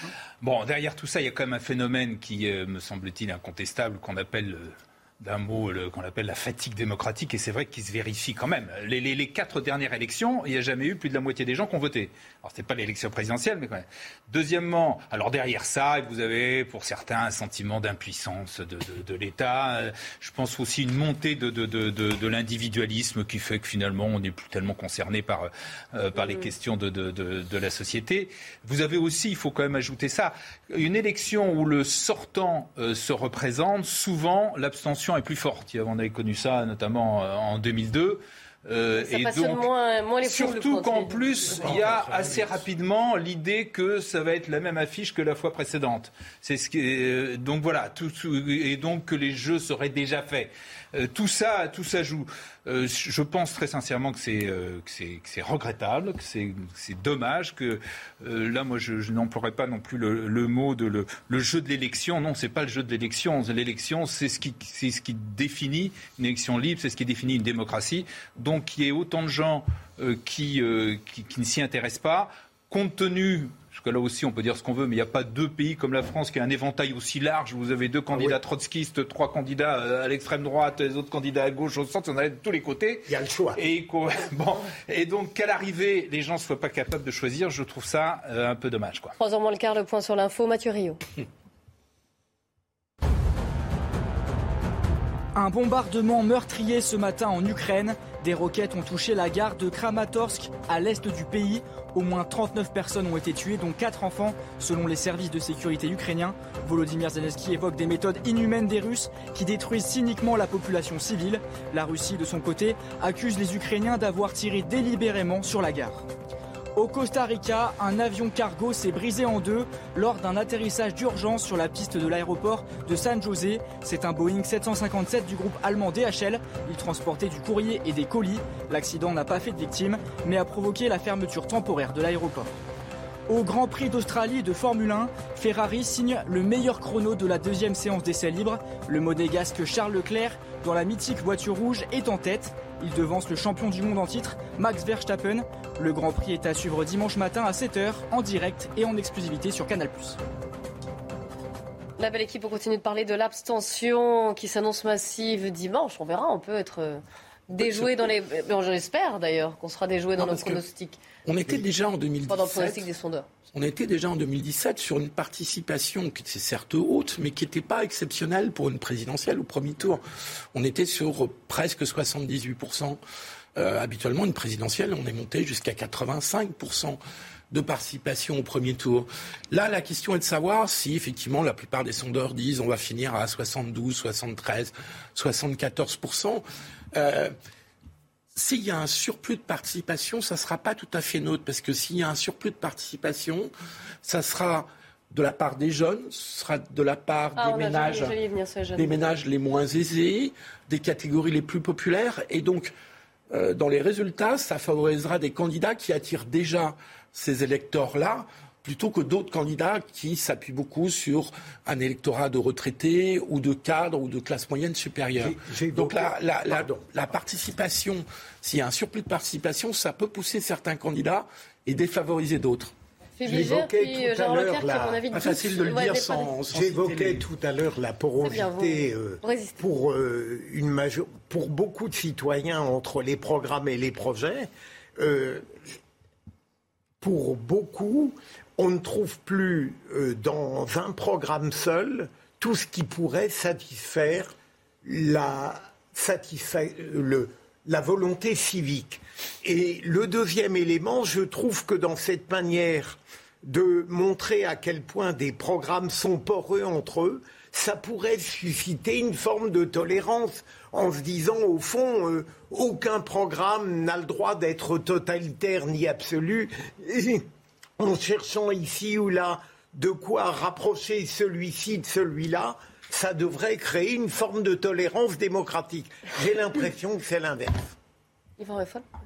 Bon, derrière tout ça, il y a quand même un phénomène qui, me semble-t-il, incontestable, qu'on appelle d'un mot qu'on appelle la fatigue démocratique, et c'est vrai qu'il se vérifie quand même. Les, quatre dernières élections, il n'y a jamais eu plus de la moitié des gens qui ont voté. Alors, ce n'est pas l'élection présidentielle, mais quand même. Deuxièmement, alors derrière ça, vous avez pour certains un sentiment d'impuissance de, l'État. Je pense aussi une montée de, l'individualisme qui fait que finalement, on n'est plus tellement concerné par, euh, par les questions de, la société. Vous avez aussi, il faut quand même ajouter ça, une élection où le sortant euh, se représente, souvent l'abstention est plus forte. On avait connu ça notamment euh, en 2002. Euh, et donc, moins, les surtout qu'en plus, il y a assez rapidement l'idée que ça va être la même affiche que la fois précédente. C'est ce qui euh, donc voilà, tout, et donc que les jeux seraient déjà faits. Euh, tout ça, tout ça joue. Euh, je pense très sincèrement que c'est euh, regrettable, que c'est dommage, que là, moi, je, n'emploierai pas non plus le, mot de le, jeu de l'élection. Non, c'est pas le jeu de l'élection. L'élection, c'est ce qui c'est ce qui définit une élection libre, c'est ce qui définit une démocratie. Donc, qu'il y ait autant de gens qui, qui, qui ne s'y intéressent pas, compte tenu parce que là aussi, on peut dire ce qu'on veut, mais il n'y a pas deux pays comme la France qui a un éventail aussi large. Vous avez deux candidats ah trotskistes, trois candidats euh, à l'extrême droite, les autres candidats à gauche, au centre, on a de tous les côtés. Il y a le choix. Et, bon, et donc, qu'à l'arrivée, les gens ne soient pas capables de choisir, je trouve ça euh, un peu dommage. Quoi. Trois ans moins le quart, le point sur l'info, Mathieu Rio. Un bombardement meurtrier ce matin en Ukraine. Des roquettes ont touché la gare de Kramatorsk à l'est du pays. Au moins 39 personnes ont été tuées, dont 4 enfants, selon les services de sécurité ukrainiens. Volodymyr Zelensky évoque des méthodes inhumaines des Russes qui détruisent cyniquement la population civile. La Russie, de son côté, accuse les Ukrainiens d'avoir tiré délibérément sur la gare. Au Costa Rica, un avion cargo s'est brisé en deux lors d'un atterrissage d'urgence sur la piste de l'aéroport de San José. C'est un Boeing 757 du groupe allemand DHL. Il transportait du courrier et des colis. L'accident n'a pas fait de victimes, mais a provoqué la fermeture temporaire de l'aéroport. Au Grand Prix d'Australie de Formule 1, Ferrari signe le meilleur chrono de la deuxième séance d'essai libre. Le monégasque Charles Leclerc, dans la mythique voiture rouge, est en tête. Il devance le champion du monde en titre, Max Verstappen. Le Grand Prix est à suivre dimanche matin à 7h en direct et en exclusivité sur Canal+. La belle équipe, on continue de parler de l'abstention qui s'annonce massive dimanche. On verra, on peut être déjoué dans les. J'espère d'ailleurs qu'on sera déjoué dans nos pronostics. On était déjà en 2017. Pendant le pronostic des sondeurs. On était déjà en 2017 sur une participation qui était certes haute, mais qui n'était pas exceptionnelle pour une présidentielle au premier tour. On était sur presque 78%. Euh, habituellement, une présidentielle, on est monté jusqu'à 85% de participation au premier tour. Là, la question est de savoir si, effectivement, la plupart des sondeurs disent on va finir à 72, 73, 74%. Euh, s'il y a un surplus de participation, ça ne sera pas tout à fait neutre, parce que s'il y a un surplus de participation, ça sera de la part des jeunes, ce sera de la part ah, des, ménages, des ménages les moins aisés, des catégories les plus populaires. Et donc, euh, dans les résultats, ça favorisera des candidats qui attirent déjà ces électeurs-là plutôt que d'autres candidats qui s'appuient beaucoup sur un électorat de retraités ou de cadres ou de classe moyenne supérieure. Donc la, la, la, la participation, s'il y a un surplus de participation, ça peut pousser certains candidats et défavoriser d'autres. J'évoquais tout à l'heure la... facile de le dire sans, J'évoquais tout à l'heure la porosité euh, pour euh, une major... pour beaucoup de citoyens entre les programmes et les projets. Euh, pour beaucoup, on ne trouve plus euh, dans un programme seul tout ce qui pourrait satisfaire la, la volonté civique. Et le deuxième élément, je trouve que dans cette manière de montrer à quel point des programmes sont poreux entre eux, ça pourrait susciter une forme de tolérance en se disant, au fond, euh, aucun programme n'a le droit d'être totalitaire ni absolu en cherchant ici ou là de quoi rapprocher celui-ci de celui-là, ça devrait créer une forme de tolérance démocratique. J'ai l'impression que c'est l'inverse.